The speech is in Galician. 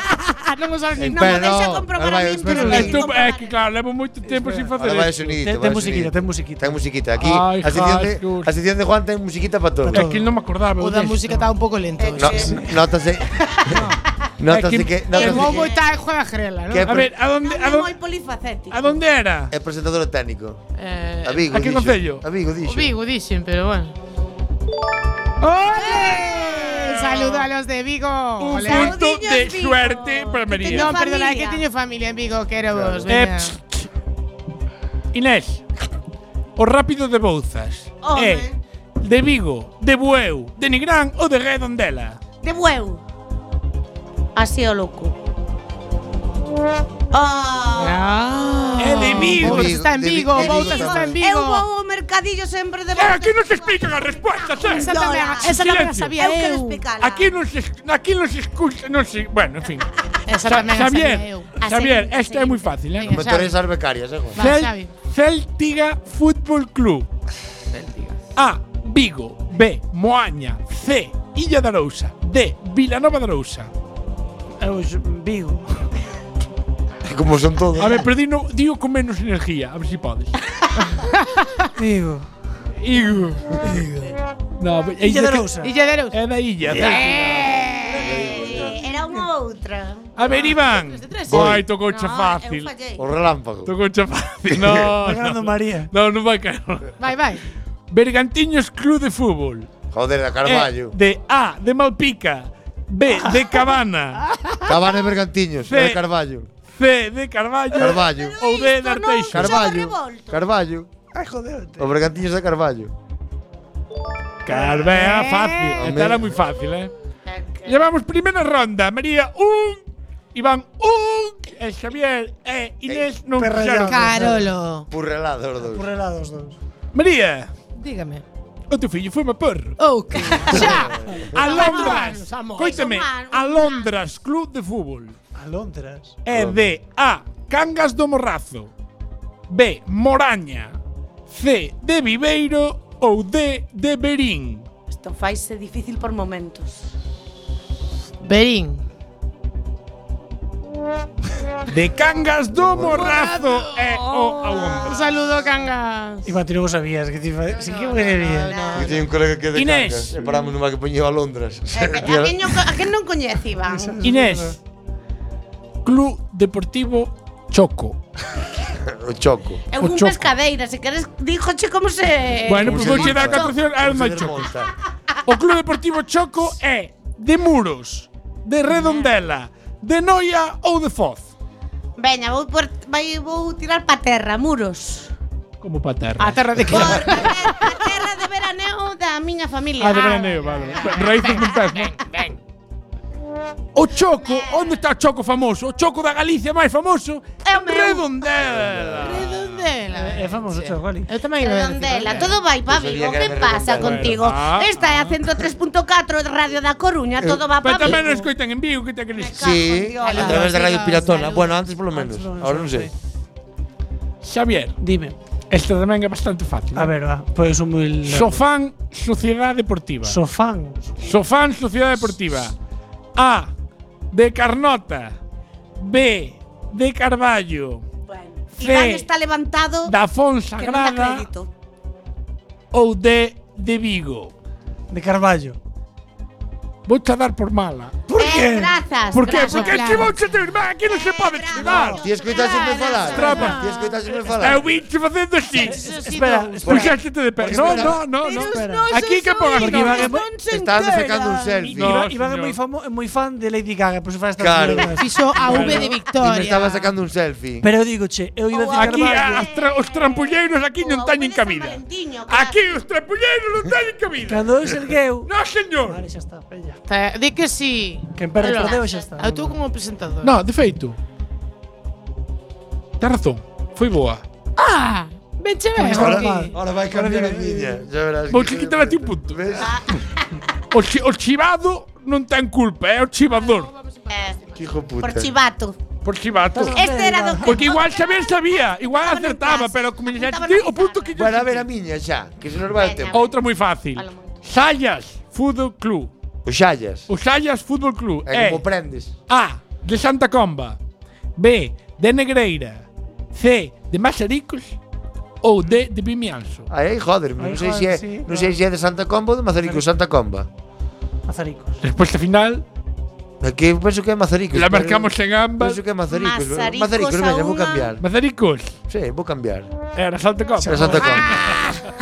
non o sabes nin nin nada. nada. Pero deixa no, comprobar ahora a vai, min, espera, pero espera. non Tú, é que claro, levo moito tempo sin facer Ahora va el isto. sonidito, Ten- va ten el musiquita, sonidito. ten musiquita. Ten musiquita. Aquí, Ay, la sección de- Jesús. la sección de Juan ten musiquita para todos. É que non me acordaba. O da música está un pouco lento. No, É nótase. Nótase que- que. El nótase Momo está en juega grela, que- ¿no? que- ¿a dónde, Non é moi polifacético. dónde era? El presentador técnico. Eh, A Vigo. a que dixo. concello? A Vigo, o dixo. Vigo dicen, pero bueno. ¡Ole! Saludo a los de Vigo. Un Ole. punto de suerte para María. No, perdona, que teño familia en Vigo, quero vos. Eh, veña. pss, pss. Inés, o rápido de Bouzas Home. é de Vigo, de Bueu, de Nigrán ou de Redondela? De bueu. Así o loco. Oh. É de Vigo. Bouzas está Ah. en De Vi- Vigo, de Vigo Bouzas está en Vigo. Eu vou ao mercadillo sempre de Aquí non se explican as respuestas, eh? Esa tamén, esa tamén a sabía Eu quero eu. explicala. Aquí non se, aquí non se escucha, non se, bueno, en fin. Esa Xa- tamén a Xavier, sabía eu. A Xavier, seguir, a esta é moi fácil, eh? Venga, Xavi. As becarias, eh, Juan. Va, Cel- Xavi. Celtiga Fútbol Club. A. Vigo. B. Moaña. C. Illa da Lousa. D. Vilanova da Lousa. Vigo. Como son todos. A ver, pero di, no, digo con menos energía, a ver si podes. Vigo. Igo. No, pero- Illa da que- Lousa. Illa de Reus. É da Illa. Eh, Era unha outra. A ver, Iván. Ah. tres, sí. Ai, tococha No, fácil. eu fallei. O relámpago. Tococha fácil. No, Va ganando no. María. No, non vai caer. Vai, vai. Bergantiños Club de Fútbol. Joder, a Carballo. Eh, de A, de Malpica. B, de Cabana. Cabana e Bergantiños. Sí. no de Carballo. C, de Carballo. Carballo. Ou D, de Arteixo. Carballo. Carballo. Ay, joder. O Bergantiños de Carballo. Carballo, Eh. era fácil. Esta era Hombre. muy fácil, ¿eh? Llevamos primera ronda. María, un. Iván, un. E Xavier e Inés non fixaron. Carolo. Purrelados os dous. Purrelados dos. María, Dígame. o teu fillo foi porro. Oh, que- xa. A Londres. Humanos, amor. Coítame, a Londres Club de Fútbol. Alondras. É de A. Cangas do Morrazo. B. Moraña. C. De Viveiro. Ou D. De Berín. Isto faise difícil por momentos. Berín. De Cangas do Morrazo é o Un Alondra. saludo, cangas. Iba, tú non o sabías. Que te iba, sí que me Que tiña un colega que é de Inés. Cangas. E paramos numa que poñía a Londres. Eh, que- A quen, non co- a quen non coñece, Iván? Inés. Club Deportivo Choco. o choco. É O un Pues choco. pescadeira, se queres, díjoche como Eh, se... bueno, pues se vou che dar diz, catro opcións al se máis Choco. O Club Deportivo Choco é de Muros, de Redondela, de Noia ou de Foz. Veña, vou, por, vai, vou tirar pa terra, muros. Como pa terra. A terra de que? Por a ver, a terra de veraneo da miña familia. Ah. Ah, de veraneo, vale. Raíces montais, non? O Choco, onde está o Choco famoso? O Choco da Galicia máis famoso? É o meu. Redondela. Redondela. É famoso, o Choco, ali. Eu tamén iba a decir Redondela, todo vai pa Vigo, que que era pasa Redondela. contigo? Ah. Eh, Esta é a 103.4 Radio da Coruña, todo va Pero pa tamén non Vigo. escoitan en Vigo, que te crees? Sí, Cago en Dios. a través de Radio Saludos, Piratona. saludos. Bueno, antes por lo menos. Antes por lo menos, Ahora non sei. Xavier, Dime. esta tamén é bastante fácil. eh. A ver, va. Pues un muy… Sofán, Sociedad Deportiva. Sofán. Sofán, Sociedad Deportiva. A. De Carnota. B. De Carballo. Iván C. está levantado Da que non dá Fonsagrada. crédito. Ou D. De Vigo. De Carballo. Vou a dar por mala. Por Eh, qué? grazas, Por que? grazas. Porque este vou che ter aquí non se pode chegar. Ti escoitasesme falar? Trapa. Eh, Ti escoitasesme falar? Eu vinche facendo así. Espera, espera. Puxaste de pé. No, no, no, no. Aquí que pongas Porque Iván é moi- Estás sacando un selfie. No, Iván- Iván é señor. moi famo- é moi fan de Lady Gaga, por eso faz estas Claro. mierdas. Fixo a V de Ti me Victoria. Oh, estaba sacando un selfie. Pero eu digo, che, eu iba a decir Oh, Aquí ah, Carballo. as tra- os trampulleiros aquí non teñen San cabida. Oh, Valentiño, claro. Aquí os trampulleiros non teñen cabida. Cando eu sergueu… No, señor. Vale, xa está, pella. Te- Di que sí. Ah, Quen perde Hola. perdeu e xa está. Eu tú como presentador. No, de feito. Ten razón. Foi boa. Eh, ¡Ah! Benchevero. Ahora, ahora vai cambiar a miña. Ya verás. Vou que quitar a ti un punto. O, chi, o chivado non ten culpa, é o chivador. Que hijo puta. Eh, Por chivato. Por chivato. Este era do- Porque igual tamén sabía, igual acertaba, Eh, pero como xa te digo, o punto que yo Bueno, a ver a miña xa, que se nos vai o tempo. Outra moi fácil. Sallas Fútbol Club. O Xallas. O Sallas Fútbol Club. É É Eh, como prendes. A. De Santa Comba. B. De Negreira. C. De Mazaricos. Ou D. De Vimianzo. Aí, joderme, non Ai, sei se é, joder, sí, non sei se é de Santa Comba ou de Mazarico, Santa Comba. Mazaricos. Resposta final. Aquí penso que é Mazaricos. La pero marcamos en ambas. Penso que é Mazaricos. Mazaricos Mazaricos, a veña, vou unha. cambiar. Mazaricos? Sí, vou cambiar. Era Santa Comba. Era Santa Comba.